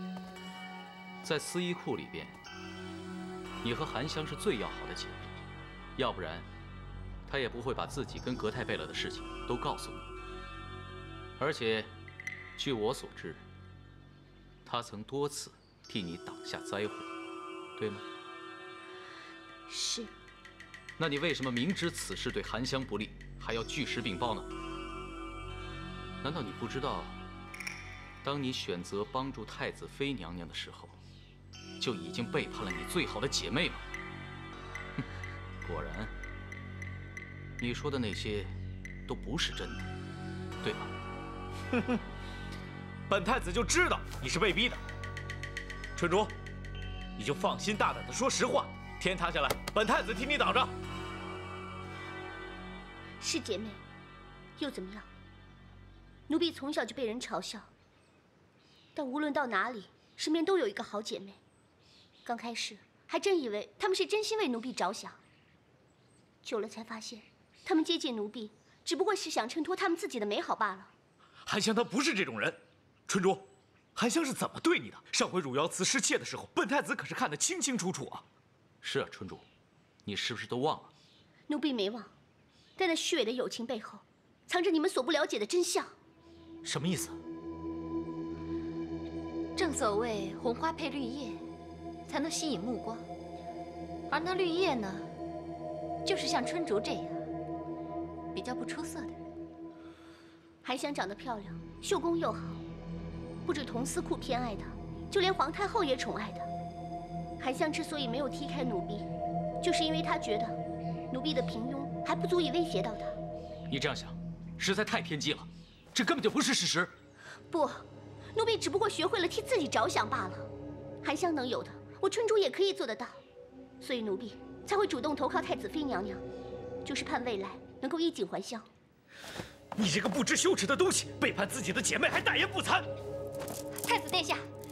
在司衣库里边，你和韩香是最要好的姐妹，要不然，他也不会把自己跟格泰贝勒的事情都告诉你。而且，据我所知，他曾多次替你挡下灾祸，对吗？是。那你为什么明知此事对韩香不利，还要据实禀报呢？难道你不知道，当你选择帮助太子妃娘娘的时候，就已经背叛了你最好的姐妹吗？你说的那些都不是真的，对吧？哼哼，本太子就知道你是被逼的。春竹，你就放心大胆的说实话，天塌下来，本太子替你挡着。是姐妹，又怎么样？奴婢从小就被人嘲笑，但无论到哪里，身边都有一个好姐妹。刚开始还真以为她们是真心为奴婢着想，久了才发现，她们接近奴婢，只不过是想衬托他们自己的美好罢了。韩香她不是这种人，春竹，韩香是怎么对你的？上回汝窑瓷失窃的时候，本太子可是看得清清楚楚啊。是啊，春竹，你是不是都忘了？奴婢没忘。但那虚伪的友情背后，藏着你们所不了解的真相。什么意思？正所谓红花配绿叶，才能吸引目光。而那绿叶呢，就是像春竹这样比较不出色的人。韩香长得漂亮，绣工又好，不止同司库偏爱她，就连皇太后也宠爱她。韩香之所以没有踢开奴婢，就是因为她觉得奴婢的平庸。还不足以威胁到她。你这样想，实在太偏激了，这根本就不是事实。不，奴婢只不过学会了替自己着想罢了。韩香能有的，我春竹也可以做得到，所以奴婢才会主动投靠太子妃娘娘，就是盼未来能够衣锦还乡。你这个不知羞耻的东西，背叛自己的姐妹还大言不惭！太子殿下，